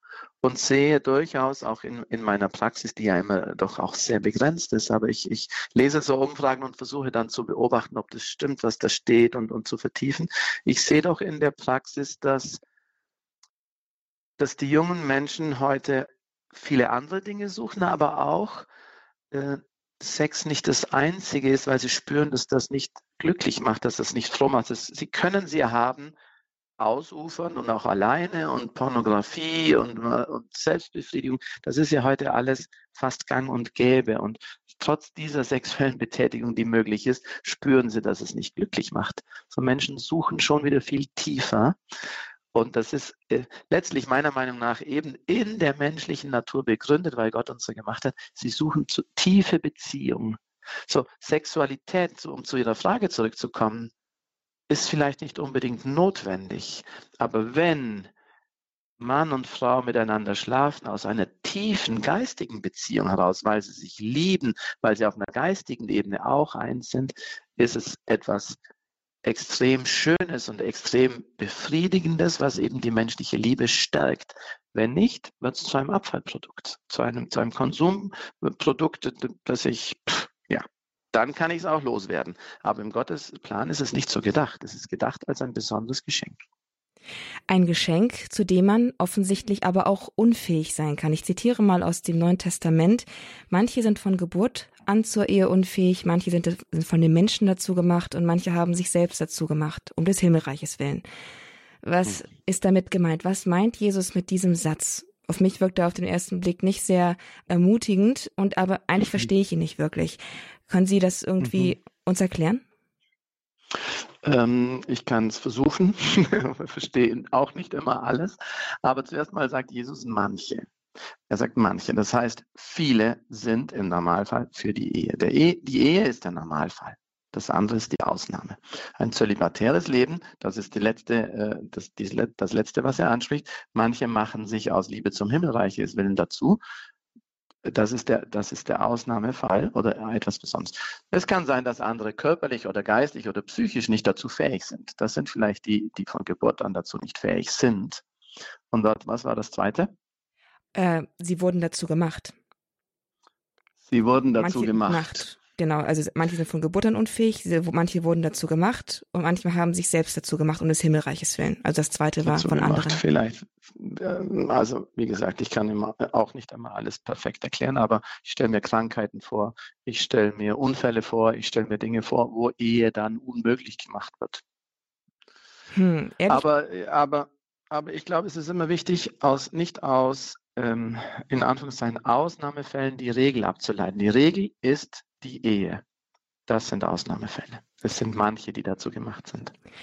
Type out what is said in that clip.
und sehe durchaus auch in, in meiner Praxis, die ja immer doch auch sehr begrenzt ist, aber ich, ich lese so Umfragen und versuche dann zu beobachten, ob das stimmt, was da steht und, und zu vertiefen. Ich sehe doch in der Praxis, dass, dass die jungen Menschen heute viele andere Dinge suchen, aber auch äh, Sex nicht das Einzige ist, weil sie spüren, dass das nicht glücklich macht, dass das nicht froh macht. Das, sie können sie haben, ausufern und auch alleine und Pornografie und, und, Selbstbefriedigung. Das ist ja heute alles fast gang und gäbe. Und trotz dieser sexuellen Betätigung, die möglich ist, spüren sie, dass es nicht glücklich macht. So Menschen suchen schon wieder viel tiefer. Und das ist äh, letztlich meiner Meinung nach eben in der menschlichen Natur begründet, weil Gott uns so gemacht hat. Sie suchen zu tiefe Beziehungen. So, Sexualität, um zu Ihrer Frage zurückzukommen, ist vielleicht nicht unbedingt notwendig. Aber wenn Mann und Frau miteinander schlafen aus einer tiefen geistigen Beziehung heraus, weil sie sich lieben, weil sie auf einer geistigen Ebene auch eins sind, ist es etwas extrem Schönes und extrem Befriedigendes, was eben die menschliche Liebe stärkt. Wenn nicht, wird es zu einem Abfallprodukt, zu einem, zu einem Konsumprodukt, das ich, ja, dann kann ich es auch loswerden. Aber im Gottesplan ist es nicht so gedacht. Es ist gedacht als ein besonderes Geschenk. Ein Geschenk, zu dem man offensichtlich aber auch unfähig sein kann. Ich zitiere mal aus dem Neuen Testament. Manche sind von Geburt an zur Ehe unfähig, manche sind von den Menschen dazu gemacht und manche haben sich selbst dazu gemacht, um des Himmelreiches willen. Was hm. ist damit gemeint? Was meint Jesus mit diesem Satz? Auf mich wirkt er auf den ersten Blick nicht sehr ermutigend und aber eigentlich verstehe ich ihn nicht wirklich. Können Sie das irgendwie mhm. uns erklären? Ähm, ich kann es versuchen, verstehe auch nicht immer alles, aber zuerst mal sagt Jesus manche. Er sagt manche. Das heißt, viele sind im Normalfall für die Ehe. Ehe. Die Ehe ist der Normalfall. Das andere ist die Ausnahme. Ein zölibatäres Leben, das ist die letzte, äh, das, das letzte, was er anspricht. Manche machen sich aus Liebe zum Himmelreich willen dazu. Das ist, der, das ist der Ausnahmefall oder etwas Besonderes. Es kann sein, dass andere körperlich oder geistlich oder psychisch nicht dazu fähig sind. Das sind vielleicht die, die von Geburt an dazu nicht fähig sind. Und dort, was war das Zweite? Äh, sie wurden dazu gemacht. Sie wurden dazu manche gemacht. Genau, also manche sind von Geburt an unfähig, manche wurden dazu gemacht und manche haben sich selbst dazu gemacht um des Himmelreiches willen. Also das zweite war von gemacht, anderen. Vielleicht. Ähm, also wie gesagt, ich kann immer auch nicht einmal alles perfekt erklären, aber ich stelle mir Krankheiten vor, ich stelle mir Unfälle vor, ich stelle mir Dinge vor, wo Ehe dann unmöglich gemacht wird. Hm, aber, aber, aber ich glaube, es ist immer wichtig, aus, nicht aus ähm, in Anführungszeichen Ausnahmefällen die Regel abzuleiten. Die Regel ist die Ehe. Das sind Ausnahmefälle. Es sind manche, die dazu gemacht sind.